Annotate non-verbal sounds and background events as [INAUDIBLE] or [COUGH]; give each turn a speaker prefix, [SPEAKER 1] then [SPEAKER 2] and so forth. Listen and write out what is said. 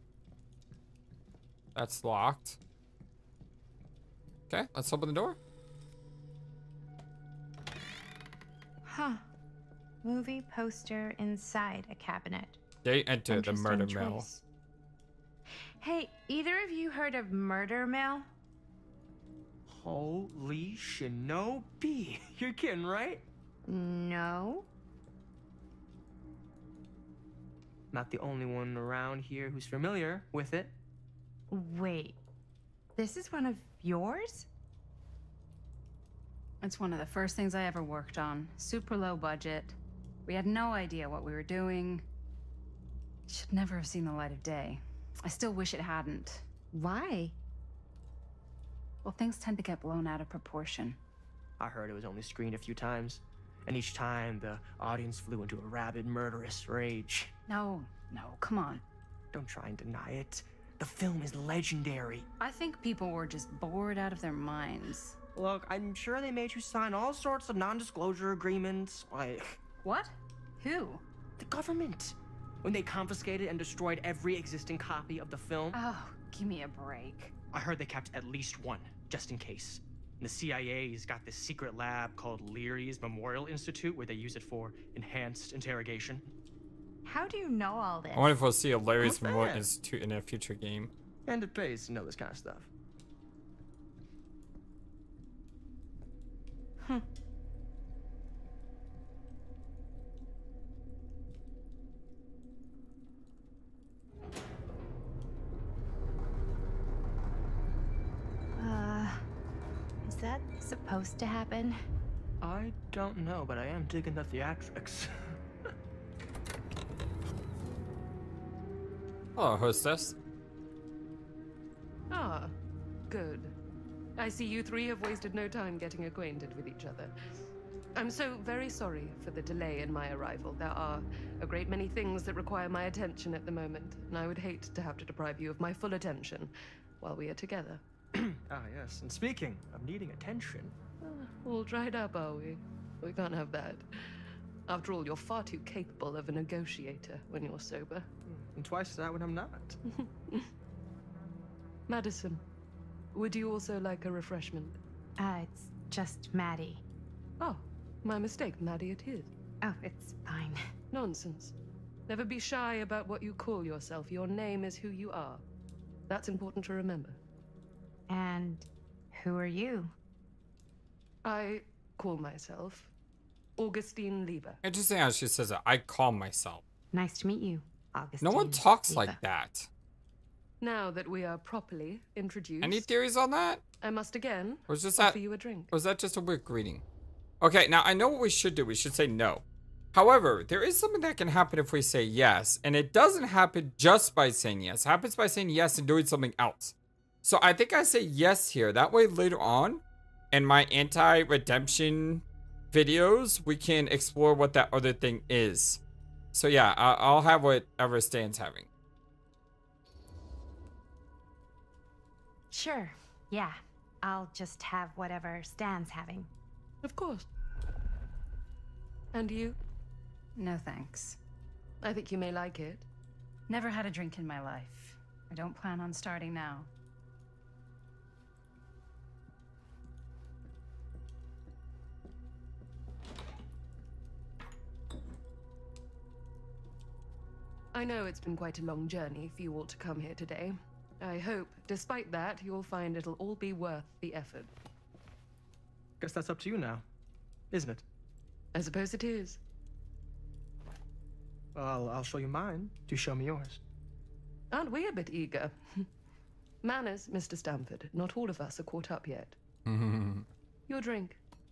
[SPEAKER 1] That's locked. Okay, let's open the door.
[SPEAKER 2] Huh. Movie poster inside a cabinet.
[SPEAKER 1] They enter the
[SPEAKER 2] Interesting
[SPEAKER 1] murder mill.
[SPEAKER 2] choice. Hey, either of you heard of Murder Mill?
[SPEAKER 3] Holy shinobi. [LAUGHS] You're kidding, right?
[SPEAKER 2] No.
[SPEAKER 3] Not the only one around here who's familiar with it.
[SPEAKER 2] Wait, this is one of yours?
[SPEAKER 4] It's one of the first things I ever worked on. Super low budget. We had no idea what we were doing. Should never have seen the light of day. I still wish it hadn't.
[SPEAKER 2] Why?
[SPEAKER 4] Well, things tend to get blown out of proportion.
[SPEAKER 3] I heard it was only screened a few times, and each time the audience flew into a rabid, murderous rage.
[SPEAKER 4] No, no, come on.
[SPEAKER 3] Don't try and deny it. The film is legendary.
[SPEAKER 4] I think people were just bored out of their minds.
[SPEAKER 3] Look, I'm sure they made you sign all sorts of non disclosure agreements. Like,
[SPEAKER 4] What? Who?
[SPEAKER 3] the government. When they confiscated and destroyed every existing copy of the film,
[SPEAKER 4] Oh, give me a break.
[SPEAKER 3] I heard they kept at least one, just in case. And the CIA's got this secret lab called Lery's Memorial Institute where they use it for enhanced interrogation.
[SPEAKER 2] How do you know all this?
[SPEAKER 1] I wonder if we'll see a Larry's
[SPEAKER 3] Not
[SPEAKER 1] Memorial. Institute in a future game.
[SPEAKER 3] And it pays to know this kind of stuff.
[SPEAKER 2] Uh, is that supposed to happen?
[SPEAKER 3] I don't know, but I am digging the theatrics. [LAUGHS]
[SPEAKER 1] Hello, hostess.
[SPEAKER 5] Ah, good. I see you three have wasted no time getting acquainted with each other. I'm so very sorry for the delay in my arrival. There are a great many things that require my attention at the moment, and I would hate to have to deprive you of my full attention while we are together. [CLEARS THROAT]
[SPEAKER 3] ah, yes. And speaking of needing attention,
[SPEAKER 5] Ah, all dried up, are we? We can't have that. After all, you're far too capable of a negotiator when you're sober.
[SPEAKER 3] And twice that when I'm not. [LAUGHS]
[SPEAKER 5] Madison, would you also like a refreshment?
[SPEAKER 2] Uh, it's just Maddie.
[SPEAKER 5] Oh, my mistake, Maddie it is.
[SPEAKER 2] Oh, it's fine. [LAUGHS]
[SPEAKER 5] Nonsense. Never be shy about what you call yourself. Your name is who you are. That's important to remember.
[SPEAKER 2] And who are you?
[SPEAKER 5] I call myself Augustine Lieber.
[SPEAKER 1] Interesting how she says it. I call myself.
[SPEAKER 2] Nice to meet you, Augustine.
[SPEAKER 1] No one talks
[SPEAKER 2] Lieber.
[SPEAKER 1] like that.
[SPEAKER 5] Now that we are properly introduced,
[SPEAKER 1] Any theories on that?
[SPEAKER 5] I must again
[SPEAKER 1] Or is just that
[SPEAKER 5] offer you a drink.
[SPEAKER 1] or is that just a weird greeting? Okay, now I know what we should do. We should say no. However, there is something that can happen if we say yes, and it doesn't happen just by saying yes. It happens by saying yes and doing something else. So I think I say yes here. That way later on in my anti-redemption videos, we can explore what that other thing is. So yeah, I- I'll have whatever Stan's having.
[SPEAKER 2] Sure. Yeah. I'll just have whatever Stan's having.
[SPEAKER 5] Of course. And you?
[SPEAKER 4] No thanks.
[SPEAKER 5] I think you may like it.
[SPEAKER 4] Never had a drink in my life. I don't plan on starting now.
[SPEAKER 5] I know it's been quite a long journey for you all to come here today. I hope, despite that, you'll find it'll all be worth the effort.
[SPEAKER 3] Guess that's up to you now, isn't it?
[SPEAKER 5] I suppose it is.
[SPEAKER 3] Well, I'll show you mine. Do show me yours.
[SPEAKER 5] Aren't we a bit eager? [LAUGHS] Manners, Mr. Stamford. Not all of us are caught up yet. [LAUGHS] Your drink.